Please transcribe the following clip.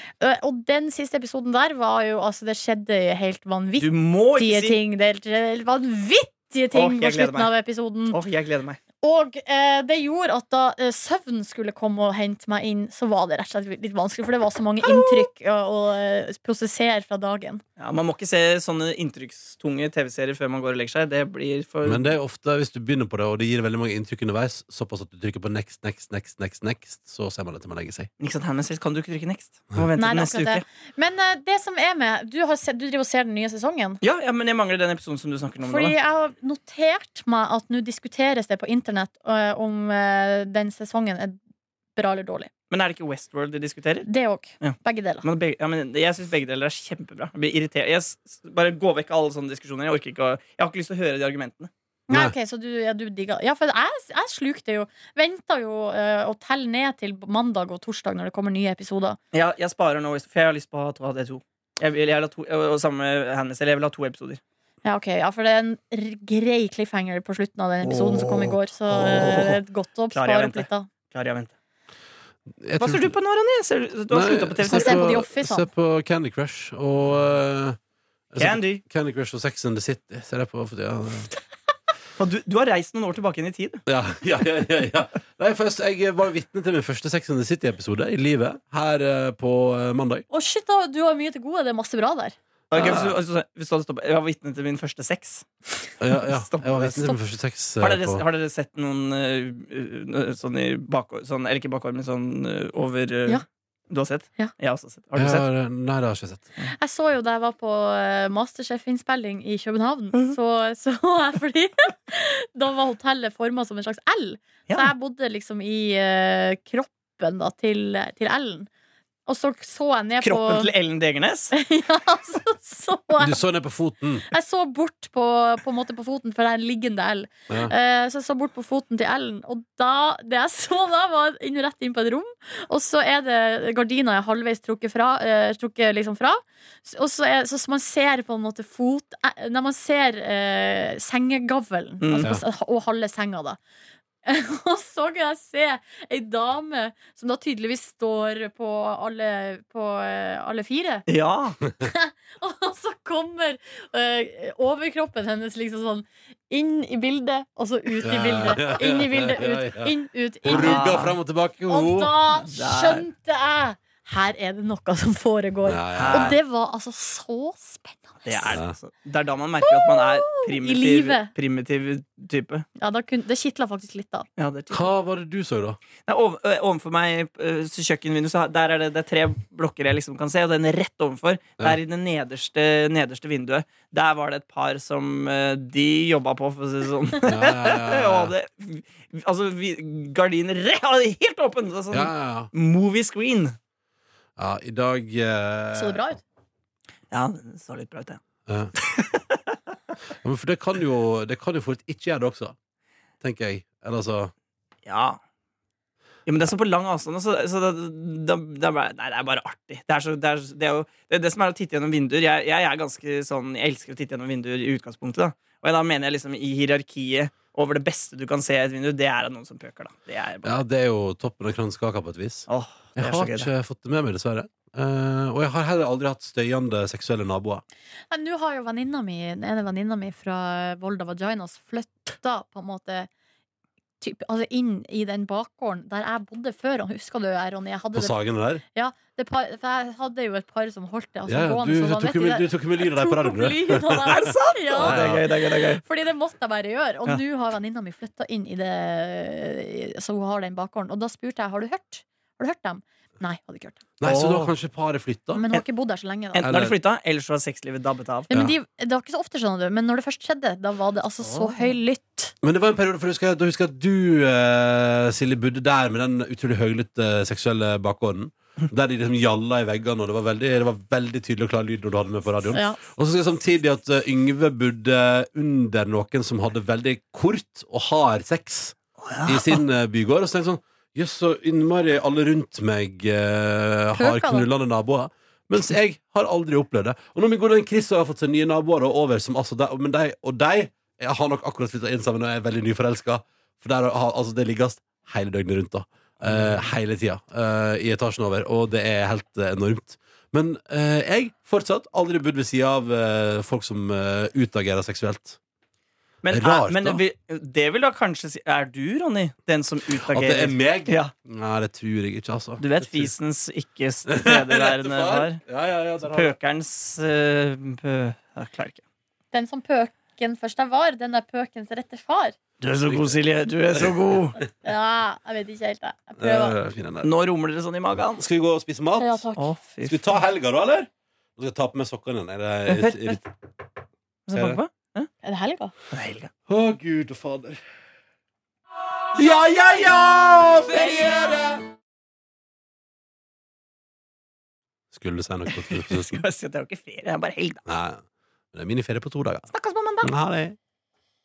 Eh, Og den siste episoden der var jo Altså, det skjedde helt Du vanvittige må ikke si ting. Det helt- helt vanvittige ting Åh, jeg på gleder slutten meg. av episoden. Åh, jeg gleder meg. Og eh, det gjorde at da eh, søvnen skulle komme og hente meg inn, så var det rett og slett litt vanskelig, for det var så Ah! mange inntrykk å, å eh, prosessere fra dagen. Ja, man må ikke se sånne inntrykkstunge TV-serier før man går og legger seg. Det blir for Men det er ofte, hvis du begynner på det, og det gir veldig mange inntrykk underveis, såpass at du trykker på next, next, next, next, next, så ser man det til man legger seg. Men Ikke sant, Handmaid's Tale kan du ikke trykke next. Du må vente Nei, det til er neste akkurat uke. Men eh, det som er med Du, har sett, du driver og ser den nye sesongen. Ja, ja, men jeg mangler den episoden som du snakker om. nå, Fordi da. jeg har notert meg at nå diskuteres det på internett eh, om eh, den sesongen er bra eller dårlig. Men er det ikke Westworld de diskuterer? Det òg. Ja. Begge deler. Men begge, ja, men jeg syns begge deler er kjempebra. Jeg blir irritert. Jeg s- bare gå vekk alle sånne diskusjoner. Jeg orker ikke å Jeg har ikke lyst til å høre de argumentene. Nei, Nei. ok, så du, ja, du digger Ja, for jeg, jeg slukte jo Venta jo eh, å telle ned til mandag og torsdag når det kommer nye episoder. Jeg, jeg sparer nå, West- for jeg har lyst på å ha to av de to. Jeg vil, jeg vil ha to og samme Handmaid's Tale. Jeg vil ha to episoder. Ja, ok, ja, for det er en r- grei cliffhanger på slutten av den episoden som kom i går. Så eh, det er godt å Klarer jeg å spare vente. opp litt, da. Klarer jeg å vente. Jeg Hva tror- ser du på nå, Ronny? Ser du- Du har Nei, slutta se på TV-serier. på The Office, da. Se på Candy Crush og eh, jeg ser på Candy. Candy Crush og Sex and the City. Ser jeg på for tida. Faen, Du, du har reist noen år tilbake inn i tid. Ja, ja, ja, ja, ja. Nei, først, jeg var vitne til min første Sex and the City-episode i livet her eh, på eh, mandag. Å, shit, da, du har mye til gode. Det er masse bra der. Ok, hvis du, altså, hvis du hadde stoppet, jeg var vitne til min første sex. Ja, ja, Stopp. jeg var vitne til Stopp. min første sex eh, Har dere, på har dere sett noen eh, eh, sånn i bakår, sånn, Eller ikke bakår, men sånn eh, over eh, Ja. Du har sett? Ja. Jeg har også sett. Har du Jeg sett? har, eh, Nei, det har jeg ikke sett. Jeg så jo da jeg var på eh, Masterchef-innspilling i København, Mhm. så så jeg fordi da var hotellet forma som en slags L. Så Ja. jeg bodde liksom i eh, kroppen da, til, til L-en. Og så så jeg ned Kroppen på til Ellen Degernes? Ja, så så jeg Du så ned på foten. Jeg så bort på, på, en måte på foten, for det er en liggende L. Ja. Eh, så jeg så bort på foten til Ellen, og da, det jeg så da, var inn, rett inn på et rom. Og så er det gardina er halvveis trukket fra. eh, trukket liksom fra S- og så, er, så så man ser på en måte fot eh, Når man ser eh, sengegavlen Mm. altså, på s- og halve senga, da. og så kan jeg se ei dame som da tydeligvis står på alle, på, eh, alle fire. Ja! Og så kommer eh, overkroppen hennes liksom sånn inn i bildet, og så ut Ja, i ja, bildet. Inn i bildet, ja, ja, ut, ja. inn, ut, Hun inn. rugga fram og tilbake. Og hun. da Der. skjønte jeg her er det noe som foregår. Ja, ja, Og ja. det var altså så Det spennende. er, det, altså. det er da man merker at man er primitiv, livet. primitiv type. Ja, da kunne, det kitla faktisk litt, da. Ja, det er typ. Hva var det du så, da? Nei, over, ø, ovenfor meg, ø, så kjøkkenvinduet, så har- der er det, det er tre blokker jeg liksom kan se, og den rett ovenfor, Ja. der i det nederste, nederste vinduet, der var det et par som ø, de jobba på, for å si det sånn. Ja, ja, ja, ja. Og det, altså, vi, gardinen re- ja, det er helt åpen! Det er sånn ja, ja, ja. movie screen. ja I dag eh, Så det bra ut? Ja, det så litt bra ut, det. Ja. Ja, men for det kan jo Det kan jo fort ikke gjøre det også, tenker jeg. Eller altså Ja. Ja, men det er så på lang avstand, så, så det, det, det, er bare, nei, det er bare artig. Det er, så, det, er, det, er jo, det, er det som er å titte gjennom vinduer jeg, jeg er ganske sånn Jeg elsker å titte gjennom vinduer i utgangspunktet, da. Og da mener jeg liksom i hierarkiet over det beste du kan se i et vindu, det er at noen som pøker, da. Det er bare Ja, det er jo toppen av kransekaka på et vis. Åh, Jeg det er så har gøy. det. ikke fått det med meg, dessverre. Eh, og jeg har heller aldri hatt støyende seksuelle naboer. Nei, Nå har jo venninna mi, den ene venninna mi fra Volda Vaginas flytta på en måte typ, altså inn i den bakgården der jeg bodde før. Og Husker du, Ronny? Jeg hadde På det, sagene der? det par, for jeg hadde jo et par som holdt det. Altså, Ja, ja, gående, du, så du sånn, tok vet jo det- med- du tok jo med lyden av de på tok opp radioen. lyden av det. Ja. Ja, det er gøy, det er gøy, det er gøy. Fordi det måtte jeg bare gjøre. Og Ja. nå har venninna mi flytta inn i det Så hun har den bakgården. Og da spurte jeg har du hørt Har du hørt dem. Nei, hadde ikke hørt dem. Nei, så da Åh. har kanskje paret flytta? Men hun har ikke bodd der så lenge. da Enten har de flytta, eller så har sexlivet dabbet av. Nei, men de, det var ikke så ofte, skjønner du. Men når det først skjedde, da var det altså så Åh. høylytt. Men det var en periode, for husker jeg, da husker jeg at du, eh, Silje, bodde der med den utrolig høylytte eh, seksuelle bakgården. Der de liksom gjalla i veggene, og det var veldig, det var veldig tydelig og klar lyd når du hadde den med på radioen. Ja. Og så husker jeg samtidig at eh, Yngve bodde under noen som hadde veldig kort og hard sex i sin eh, bygård. Og så tenkte jeg sånn Jøss, så innmari alle rundt meg eh, har Pøker, da. knullende naboer. Mens jeg har aldri opplevd det. Og nå min gode venn Chris har fått seg nye naboer og over, som altså de, men de, og de jeg har nok akkurat flytta inn sammen og er veldig nyforelska. For der har, altså, det ligges hele døgnet rundt, da. Eh, hele tida. eh, I etasjen over. Og det er helt eh, enormt. Men eh, jeg fortsatt aldri bodd ved sida av eh, folk som eh, utagerer seksuelt. Det Men, er rart, er, men da. vi- det vil da kanskje si Er du, Ronny, den som At det utagerer? er meg? Ja, Nei, det tror jeg ikke, altså. du vet Det tror- fisens ikke tilstedeværende var? Ja, ja, ja, der har jeg. Pøkerens eh, pø... Jeg klarer ikke. Den som pøken først jeg var, den er pøkens rette far. Du er så god, Silje. Du er så god. Ja, jeg vet ikke helt, jeg. Jeg prøver. Eh, fin den der. Nå romler det sånn i magen. Skal vi gå og spise mat? Ja, takk. Å, fy Skal vi ta helga, da, eller? Nå skal jeg ta på meg sokkene igjen. Er det- Vent, vent. Skal jeg banke på? Er det helga? Det er helga. Å, gud og fader. Ja, ja, ja! Feriere! Skulle du si noe på Skal jeg si at det er jo ikke ferie, det er bare helg, da. Nei, men det er miniferie på to dager. Snakkes på mandag. Ha det.